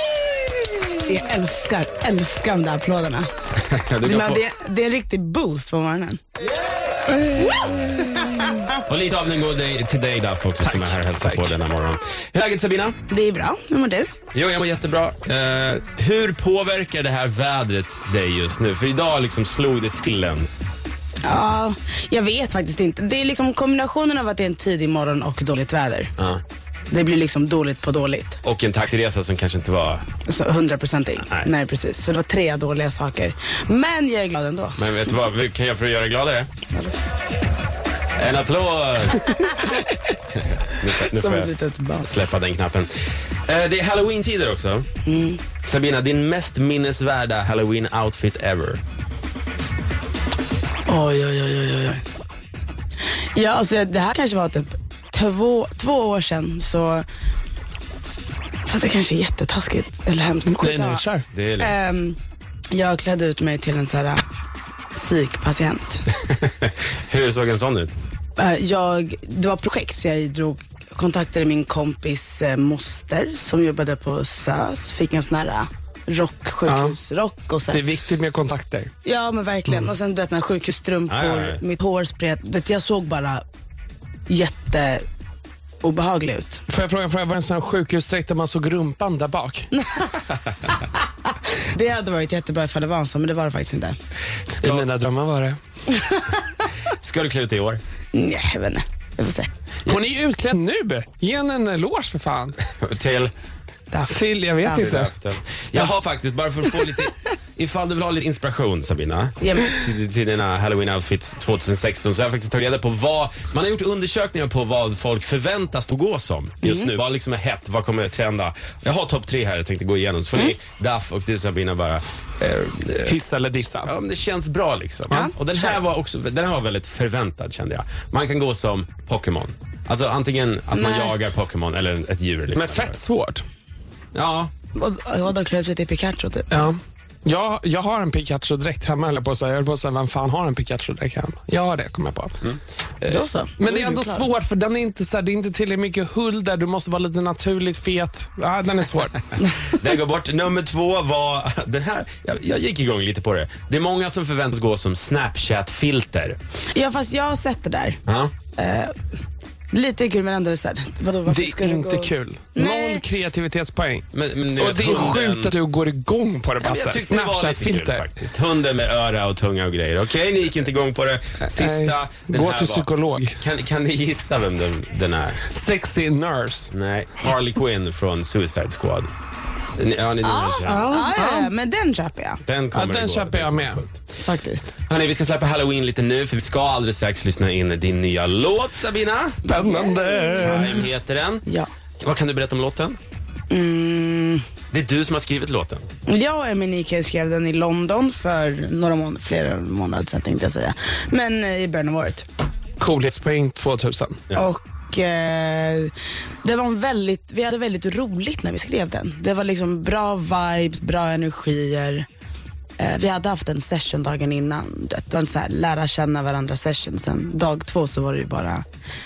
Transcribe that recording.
Jag älskar, älskar de där applåderna. Du Det, kan men få, det, det är en riktig boost på morgonen. och lite av den går dig, till dig Duff också som är här och hälsar på denna morgon. Hur är läget Sabina? Det är bra. Hur mår du? Jo, jag mår jättebra. Eh, hur påverkar det här vädret dig just nu? För idag liksom slog det till en. Ja, jag vet faktiskt inte. Det är liksom kombinationen av att det är en tidig morgon och dåligt väder. Ja. Det blir liksom dåligt på dåligt. Och en taxiresa som kanske inte var... Så hundraprocentig. Nej. Nej. Nej, precis. Så det var tre dåliga saker. Men jag är glad ändå. Men vet du vad, vad kan jag för att göra dig gladare? En applåd! nu, får- nu Som får ett jag litet barn. släppa den knappen. Eh, det är halloween-tider också. Mm. Sabina, din mest minnesvärda halloween-outfit ever. Oj, oj, oj, oj, oj, oj. Ja, alltså det här kanske var typ två, två år sedan så... Fast det kanske är jättetaskigt eller hemskt. Men Nej, nej, skitsamma. kör. Det är lite- Ehm, jag klädde ut mig till en sån här äh, psykpatient. Hur såg en sån ut? Eh, jag, det var projekt så jag drog, kontaktade min kompis eh, moster som jobbade på SÖS. Fick en sån här äh, rock, sjukhusrock och sen Det är viktigt med kontakter. Ja men verkligen. Och sen du vet, när sjukhusstrumpor, Ja, ja, ja. mitt hår spret. Du Vet, jag såg bara jätteobehaglig ut. Får jag fråga, får jag, var det en sån här sjukhusdräkt där man såg rumpan där bak? Det hade varit jättebra ifall det var en sån, men det var det faktiskt inte. I mina drömmar var det. Ska du klä ut dig i år? Nej, jag vet inte. Jag får se. Hon är ju utklädd nu. Ge henne en eloge för fan. Till? Där. Till, jag vet Ja. inte. Döften. Jag har faktiskt, bara för att få lite, ifall du vill ha lite inspiration Sabina, Ja, men- till, till dina halloween outfits 2016, så har jag faktiskt tagit reda på vad, man har gjort undersökningar på vad folk förväntas att gå som just Mm. nu. Vad liksom är hett, vad kommer att trenda? Jag har topp tre här jag tänkte gå igenom, så får ni Mm. Daff och du Sabina bara eh, eh, Hissa eller dissa. Ja, men det känns bra liksom. Och den här var också, den här var väldigt förväntad kände jag. Man kan gå som Pokémon. Alltså antingen att man Nej. jagar Pokémon eller ett djur. Liksom. Men fett svårt. Ja, Vad- Vadå, klä ut sig till Pikachu typ? Ja. Jag, jag har en Pikachu-dräkt hemma, eller på att säga. Jag höll på att säga, vem fan har en Pikachu-dräkt hemma? Jag har det, kommer jag på. Då så. Eh, Men det är ändå svårt, för den är inte så här, det är inte tillräckligt mycket hull där. Du måste vara lite naturligt fet. Ja, den är svår. Den går bort. Nummer två var... Den här, jag, jag gick igång lite på det. Det är många som förväntas gå som Snapchat-filter. Ja fast jag har sett det där. Ja. Lite kul men ändå såhär, vadå varför Det ska är du inte gå? kul. Nej. Noll kreativitetspoäng. Men, men, ni Och vet, det är hunden- sjukt att du går igång på det Ja, men jag Basse. tyckte det var lite kul Snapchat-filter. faktiskt. Hunden med öra och tunga och grejer. Okej, ni gick inte igång på det. Sista, Nej. den Gå här till var- psykolog. Kan, kan ni gissa vem den, den är? Sexy nurse. Nej, Harley Quinn från Suicide Squad. Ni- Ja, ni, ah, Ja, ja, ja, men den köper jag Den kommer Ja, den det gå. köper jag med. faktiskt. Hörni, vi ska släppa halloween lite nu för vi ska alldeles strax lyssna in din nya låt Sabina. Spännande. Time heter den. Ja. Vad kan du berätta om låten? Mm. Det är du som har skrivit låten. Jag och Emin Ike skrev den i London för några mån- flera månader sedan tänkte jag säga. Men eh, i början av året. Coolhetspoäng 2000. Ja. Och eh, det var en väldigt, vi hade väldigt roligt när vi skrev den. Det var liksom bra vibes, bra energier. Eh, vi hade haft en session dagen innan. Det var en så här lära känna varandra session. Sen dag två så var det ju bara,